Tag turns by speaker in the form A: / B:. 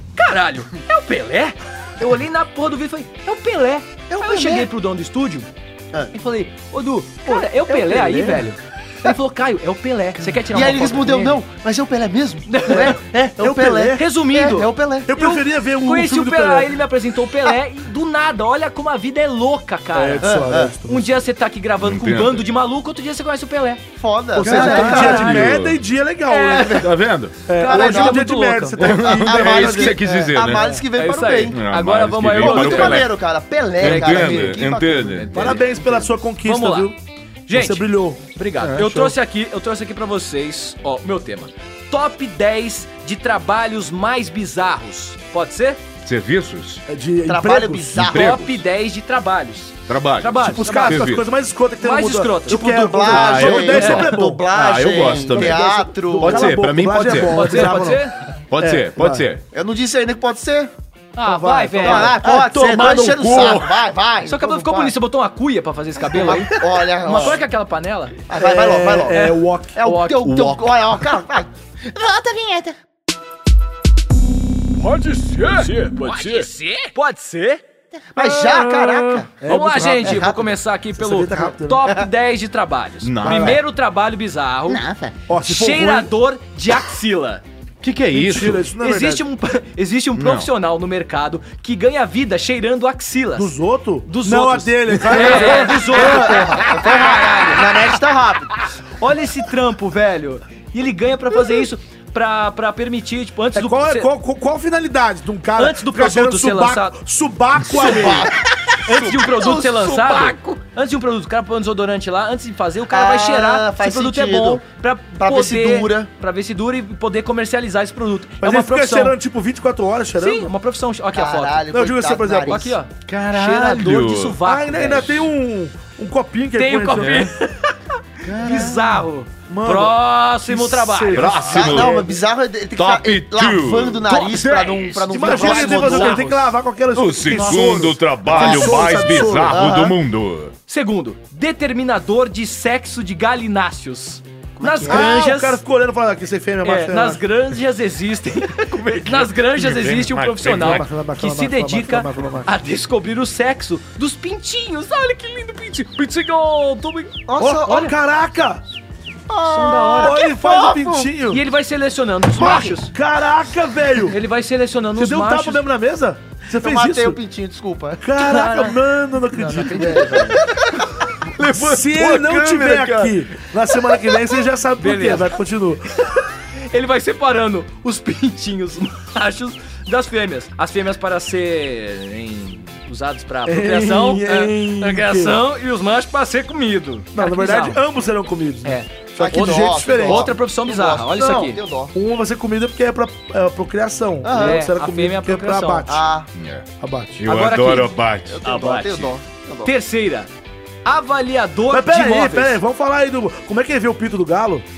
A: Caralho, é o Pelé? Eu olhei na porra do vídeo e falei, é o Pelé.
B: É o
A: aí
B: Pelé.
A: eu cheguei pro dono do estúdio
B: Ah.
A: e falei, ô Du, cara, é o Pelé, aí, velho? Ele falou, Caio, é o Pelé. Você quer tirar
B: E
A: uma
B: aí ele
A: foto
B: respondeu,
A: com
B: não, mas é o Pelé mesmo? É, é,
C: É
B: é
C: o
B: o
C: Pelé.
B: Pelé.
A: Resumindo.
B: É, é o Pelé.
C: Eu preferia ver um
A: Conheci
C: filme
A: o
C: do
A: Pelé, ele me apresentou o Pelé e do nada, olha como a vida é louca, cara.
C: É, Edson,
B: Ah, ah.
C: Edson.
A: Um dia você tá aqui gravando
D: Entendo.
A: com um bando de maluco, outro dia você conhece o Pelé.
B: Foda. tá
C: Ou seja,
B: Caralho.
C: tem dia de
D: Caralho.
C: merda e dia legal, né?
D: Tá vendo?
C: É,
A: Caralho,
C: hoje é
A: tá
C: um dia
A: muito
C: de
A: louca.
C: merda, você tá aqui,
B: A
C: né?
B: males
D: isso que você quis dizer,
B: A
D: né?
B: males que vem
A: É
B: para
A: isso
B: o
A: aí.
B: bem.
A: Agora
D: Amares
A: vamos
D: que
A: aí,
D: vem
B: Pô,
A: Para o
B: muito
D: Pelé.
B: maneiro, cara.
A: É,
B: Pelé, cara.
D: Entendo,
B: que
A: né?
D: entendo.
C: Parabéns pela sua conquista,
A: Vamos lá.
C: viu?
A: Gente,
C: Você brilhou.
A: Obrigado.
C: É,
A: eu
C: show.
A: trouxe aqui, eu trouxe aqui para vocês, ó, meu tema. Top 10 de trabalhos mais bizarros. Pode ser?
D: Serviços?
C: É De
B: Trabalho
C: empregos.
B: bizarro.
D: Empregos.
A: Top 10 de trabalhos.
D: Trabalho.
A: Trabalho.
C: Tipo, os caras, as
D: Serviço.
C: coisas mais escrotas que é tem
A: Mais
C: no mundo.
A: escrotas.
C: Eu
B: Tipo,
C: quero.
B: dublagem,
C: Jogo 10
D: é.
C: sempre é bom.
B: dublagem,
D: Ah, eu gosto também.
B: teatro.
D: Pode
C: Cala
D: ser,
C: a boca,
D: pra mim pode
C: dublagem é
D: ser.
C: bom,
A: Pode ser?
C: bizarro
A: Pode
C: não.
A: ser?
D: Pode
C: É,
D: ser, pode
C: vai.
D: ser.
B: Eu não disse ainda que pode ser?
A: Ah, vai,
C: Então vai,
A: velho.
B: Não, ah,
C: Ah,
B: pode ser.
C: tomar
B: Tá
C: no
B: enchendo o
C: cu.
B: saco. Vai, vai.
A: Seu cabelo ficou bonito, você botou uma cuia pra fazer esse cabelo aí?
B: Olha,
A: Uma
B: ó.
A: cuia com aquela panela?
B: Vai, vai, vai logo, vai logo.
C: É, é walk.
B: É o
A: Walk,
B: teu, teu,
D: walk.
B: olha, ó, cara, vai.
E: Volta a vinheta.
A: Pode ser. Pode ser. Pode ser? Pode ser?
B: Mas já, caraca.
A: Vamos lá,
C: muito rápido.
A: gente.
B: É
A: Vou
B: rápido.
A: começar aqui pelo
C: sabia tá rápido,
A: top 10 de trabalhos.
D: Não.
A: Primeiro trabalho bizarro.
E: Nossa.
C: Ó, se for Tipo, ruim-
A: Cheirador de axila.
D: O que, que é isso?
C: Mentira, isso não é
A: existe, um, existe um profissional no mercado que ganha vida cheirando axilas.
C: Dos outros?
A: Dos
C: não,
A: outros.
C: a dele.
A: É,
C: Vai,
A: é, dos outros, porra.
B: Na net tá rápido.
A: Olha esse trampo, velho. E ele ganha pra fazer isso, pra, pra permitir, tipo, antes
C: É,
A: do...
C: qual,
A: cê-
C: qual, qual, qual a finalidade de um cara
A: Antes do
C: ficar cheirando
A: produto ser
C: subaco-
A: lançado. É
C: Subaco ali.
A: Antes de um produto
E: O
A: ser lançado,
E: subaco.
A: antes de um produto, o cara põe um desodorante lá, antes de fazer, o cara vai
B: Ah,
A: cheirar se o
B: faz
A: produto é
B: sentido.
A: bom pra,
B: Pra ver se dura.
A: Pra ver se dura e poder comercializar esse produto.
C: Mas
A: é uma
C: ele fica
A: profissão.
C: cheirando tipo 24 horas cheirando.
A: Sim, é uma profissão. Olha aqui
B: Caralho,
C: Não, eu digo assim,
B: coitado
C: por exemplo,
A: a foto.
B: do
A: Aqui, ó.
B: nariz.
D: Caralho.
A: Cheirador de sovaco.
C: Ah, ainda, ainda
A: velho.
C: tem um, um copinho que assim,
A: Tem um
C: conheceu.
A: copinho. Bizarro.
C: Mano,
A: Próximo
C: que
A: trabalho.
C: serviço.
B: Ah,
D: Próximo.
B: não, mas bizarro é ele tem que
D: Top
B: ficar ele
D: two.
B: lavando o nariz
D: Top
B: pra não, pra não
C: Imagina
B: ficar
C: ele tem que fazer o quê? Ele tem que lavar com aquelas
D: O segundo trabalho
C: Tesouro,
D: mais
C: sabe, tesouro.
D: bizarro do
B: Aham.
D: mundo.
A: Segundo, determinador de sexo de galináceos. Nas
C: granjas. Ah, o
A: granjas.
C: cara ficou olhando e falando que você é fêmea,
A: É,
C: macho.
A: nas granjas existem.
C: é
A: nas granjas
D: Vem,
A: existe um
D: vai, vem,
A: profissional
D: vai,
C: vai, vai,
A: que
C: vai,
A: se
C: vai, vai,
A: dedica
C: vai, vai, vai, vai.
A: a descobrir o sexo dos pintinhos. Olha que lindo pintinho. Pintinho, tô bem-
C: Nossa,
A: Ó,
C: ó,
A: olha.
C: caraca!
A: São da hora.
C: Olha, ele faz o pintinho.
A: E ele vai selecionando os machos.
C: Caraca, velho!
A: Ele vai selecionando
C: Você
A: os
C: deu um
A: machos.
C: tapa mesmo na mesa? Você
B: Eu
C: fez
B: matei
C: isso?
B: o pintinho, desculpa.
C: Caraca,
A: Cara.
C: mano, não acredito. Se
D: Pô,
C: ele não
D: câmera,
C: tiver
D: cara.
C: aqui na semana que vem, você já sabe por quê.
A: Beleza.
C: Vai, continua.
A: Ele vai separando os pintinhos machos das fêmeas. As fêmeas para serem usados para procriação,
C: Ei,
A: é,
C: ei,
A: procriação e os machos para ser comido.
C: Não,
A: Cara,
C: na
A: que
C: verdade,
A: bizarro.
C: ambos serão comidos. né?
A: é.
C: Só que
B: Ai,
C: de
B: que
C: jeito
B: dó,
C: diferente.
B: que dó.
A: Outra profissão
B: Eu
A: bizarra,
B: gosto.
A: olha isso
B: Não,
A: aqui.
B: Deu dó.
C: Um vai ser comida porque é pra é, procriação.
B: Ah,
C: o
A: é,
C: outro será
A: a fêmea é
C: comida porque é pra
A: procriação.
C: abate.
B: Ah,
C: Abate.
D: Eu
A: Agora
D: adoro
A: aqui.
D: abate.
B: eu tenho dó,
A: Abate.
B: tenho dó. tenho dó.
A: Terceira, avaliador
C: Mas
A: de
C: pera aí,
A: imóveis.
C: pera aí, vamos falar aí do. Como é que ele vê o pinto do galo?